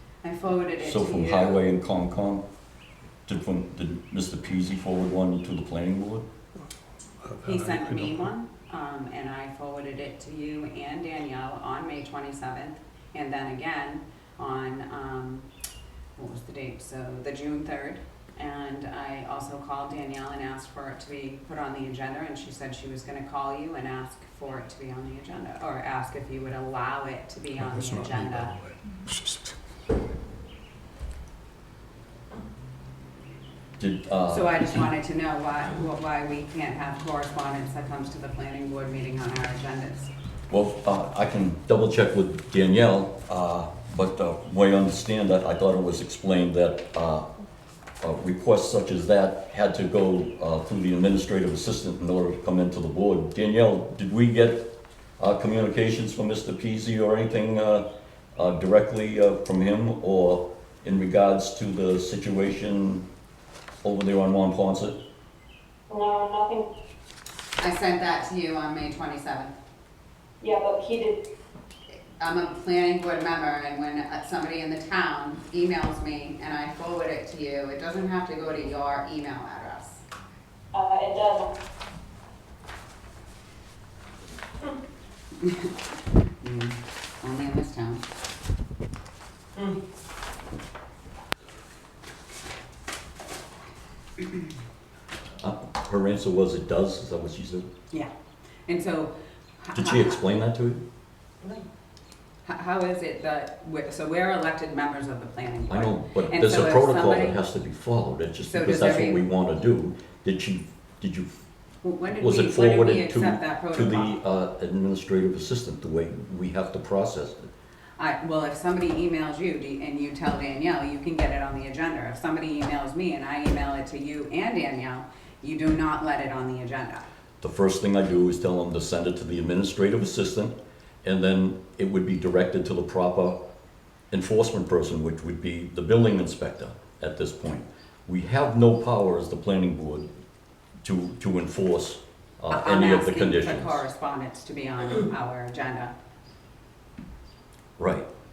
I forwarded it to So you. from highway and Concom, did from, did Mr. Peasy forward one to the planning board? Uh, He sent me one, um, and I forwarded it to you and Danielle on May twenty-seventh, and then again on, um, what was the date, so the June third. And I also called Danielle and asked for it to be put on the agenda, and she said she was gonna call you and ask for it to be on the agenda, or ask if you would allow it to be on the agenda. Did, uh? So I just wanted to know why, why we can't have correspondence that comes to the planning board meeting on our agendas. Well, uh, I can double check with Danielle, uh, but uh, from what I understand that, I thought it was explained that uh, uh, requests such as that had to go uh, through the administrative assistant in order to come into the board. Danielle, did we get uh, communications from Mr. Peasy or anything uh, uh, directly uh, from him or in regards to the situation over there on Mont Ponce? Uh, No, nothing, I sent that to you on May twenty-seventh. yeah, but he did, I'm a planning board member, and when uh, somebody in the town emails me and I forward it to you, it doesn't have to go to your email address. uh, it doesn't. Mm, Only in this town. Uh, Her answer was it does, is that what she said? Yeah. And so. h- Did she h- explain that to you? h- How is it that, we're- so we're elected members of the planning board? I know, but And there's so a if protocol that somebody- has to be followed, it's just So because does that's what we every- wanna do. Did you, did you, Well, When did we, was it when did we forwarded to, accept that to the protocol? uh, administrative assistant, the way we have to process it? I, well, if somebody emails you do you- and you tell Danielle, you can get it on the agenda. If somebody emails me and I email it to you and Danielle, you do not let it on the agenda. The first thing I do is tell them to send it to the administrative assistant, and then it would be directed to the proper enforcement person, which would be the building inspector at this point. We have no power as the planning board to, to enforce uh, I'm any of the asking for conditions. correspondence to be on our agenda. Right,